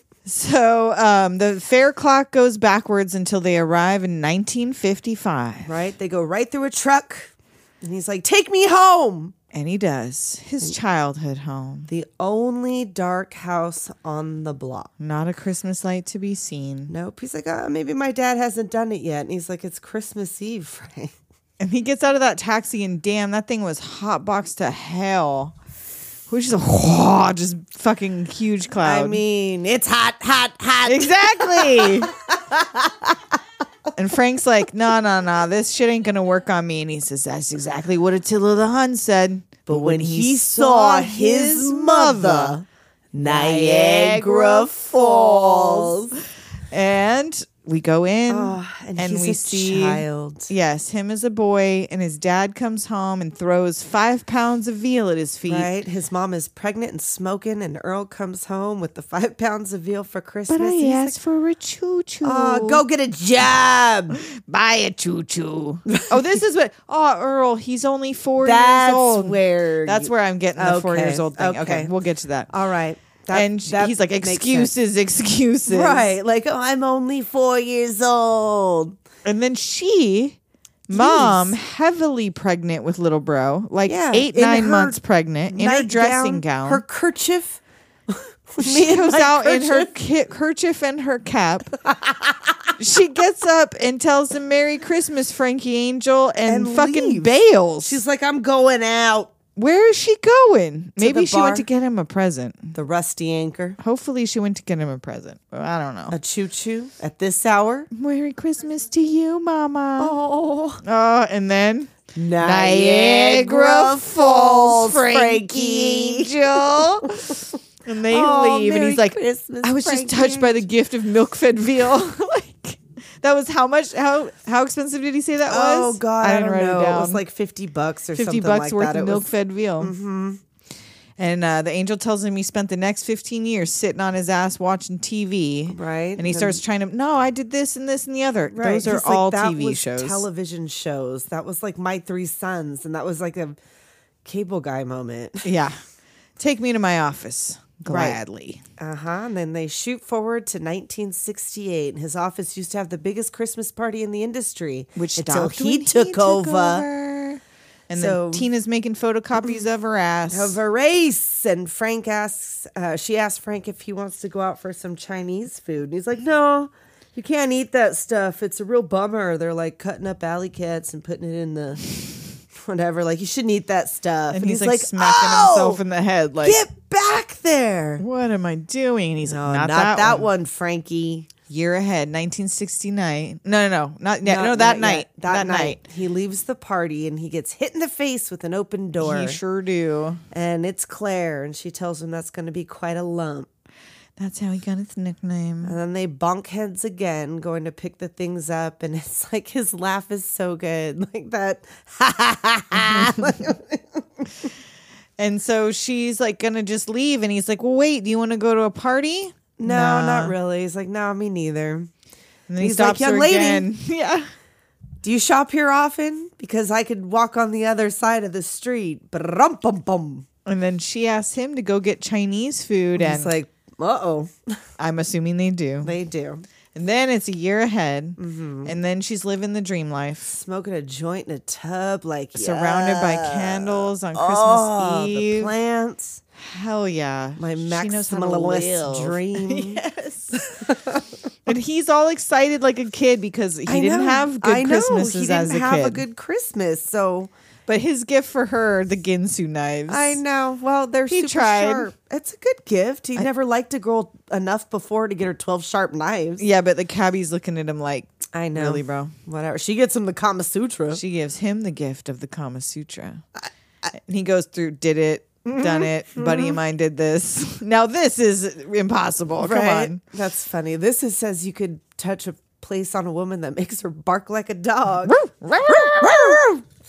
so um, the fair clock goes backwards until they arrive in 1955. Right? They go right through a truck. And he's like, take me home. And he does. His childhood home. The only dark house on the block. Not a Christmas light to be seen. Nope. He's like, uh, maybe my dad hasn't done it yet. And he's like, it's Christmas Eve, Frank. And he gets out of that taxi, and damn, that thing was hotboxed to hell. Which is a whoa, just fucking huge cloud. I mean, it's hot, hot, hot. exactly. and Frank's like, no, no, no, this shit ain't gonna work on me. And he says, that's exactly what Attila the Hun said. But when he saw his mother, Niagara Falls. Ah, and we go in, and, he's we a see child. Yes, him as a boy, and his dad comes home and throws five pounds of veal at his feet. Right? His mom is pregnant and smoking, and Earl comes home with the five pounds of veal for Christmas. But I and he's asked for a choo choo. like, oh, go get a job. buy a choo choo. oh, this is what. Oh, Earl, he's only four That's years old. where That's you- where I'm getting the four Okay, years old thing. Okay, okay. we'll get to that. All right. That- and sh- that he's like, makes sense. excuses, excuses. Right. Like, oh, I'm only four years old. And then she, mom, heavily pregnant with little bro, like Yeah, eight, in nine her months pregnant, in her Nightgown, dressing gown. Her kerchief. she goes my out in her ki- kerchief and her cap. she gets up and tells him Merry Christmas, Frankie Angel, and, And fucking leaves. bails. She's like, I'm going out. Where is she going? Maybe the she went bar. to get him a present. The rusty anchor. Hopefully, she went to get him a present. I don't know. A choo choo at this hour. Merry Christmas to you, Mama. Oh. Oh, and then Niagara Falls, Frankie. Angel. and they Oh, leave, and Merry he's like, Christmas, "I was just Frankie touched by the gift of milk-fed veal." like that was how much? How how expensive did he say that Oh was? God, I, didn't don't write know. It, It, down. was like fifty bucks or 50 something bucks like worth that. of It milk was- Mm-hmm. fed veal. And uh, the angel tells him he spent the next 15 years sitting on his ass watching TV. Right. And he starts trying to, no, I did this and this and the other. Right, Those are he's like, all that TV was shows. television shows. That was like my three sons, and that was like a cable guy moment. yeah. Take me to my office. Right. Gladly. Uh huh. And then they shoot forward to 1968, and his office used to have the biggest Christmas party in the industry, Which until stopped when he, took, over, over. And So- then Tina's making photocopies of her ass. of a race. And Frank asks, uh, she asks Frank if he wants to go out for some Chinese food, and he's like, "No, you can't eat that stuff. It's a real bummer. They're like cutting up alley cats and putting it in the whatever. Like you shouldn't eat that stuff." and he's, like, smacking "Oh, himself in the head. Like, Get back there. what am I doing? And he's like, "Oh, No, not, that, one. Frankie. Year ahead, 1969. No, no, no, not yet. Not- no, not that night. yet. That, night. He leaves the party and he gets hit in the face with an open door. You sure do. and it's Claire, and she tells him that's going to be quite a lump. That's how he got his nickname. And then they bonk heads again, going to pick the things up. And it's like his laugh is so good. Like that. And so she's like gonna just leave, and he's like, "Well, wait, do you want to go to a party?" No, not really. He's like, no, me neither. And then he He's like, stops "Young her lady." again. Yeah. Do you shop here often? Because I could walk on the other side of the street. Brum, bum, bum. And then she asks him to go get Chinese food, and It's like, uh oh, I'm assuming they Mm-hmm. do. they do. And then it's a year ahead, and then she's living the dream life, Smoking a joint in a tub, like surrounded by yeah. candles on Christmas Oh, the Eve. plants. Hell yeah, My She knows how to live. maximalist dream. And he's all excited like a kid because he I didn't know. have good I know. Christmases he didn't as a have kid. a good Christmas, so but his gift for her, the Ginsu knives. I know. Well, they're He super tried. sharp. It's a good gift. He never liked a girl enough before to get her twelve sharp knives. Yeah, but the cabbie's looking at him like, I know. really, bro? Whatever. She gets him the Kama Sutra. She gives him the gift of the Kama Sutra. and he goes through, did it, Mm-hmm. done it, buddy of mine did this. Now this is impossible. Right? Come on. That's funny. This is, says you could touch a place on a woman that makes her bark like a dog.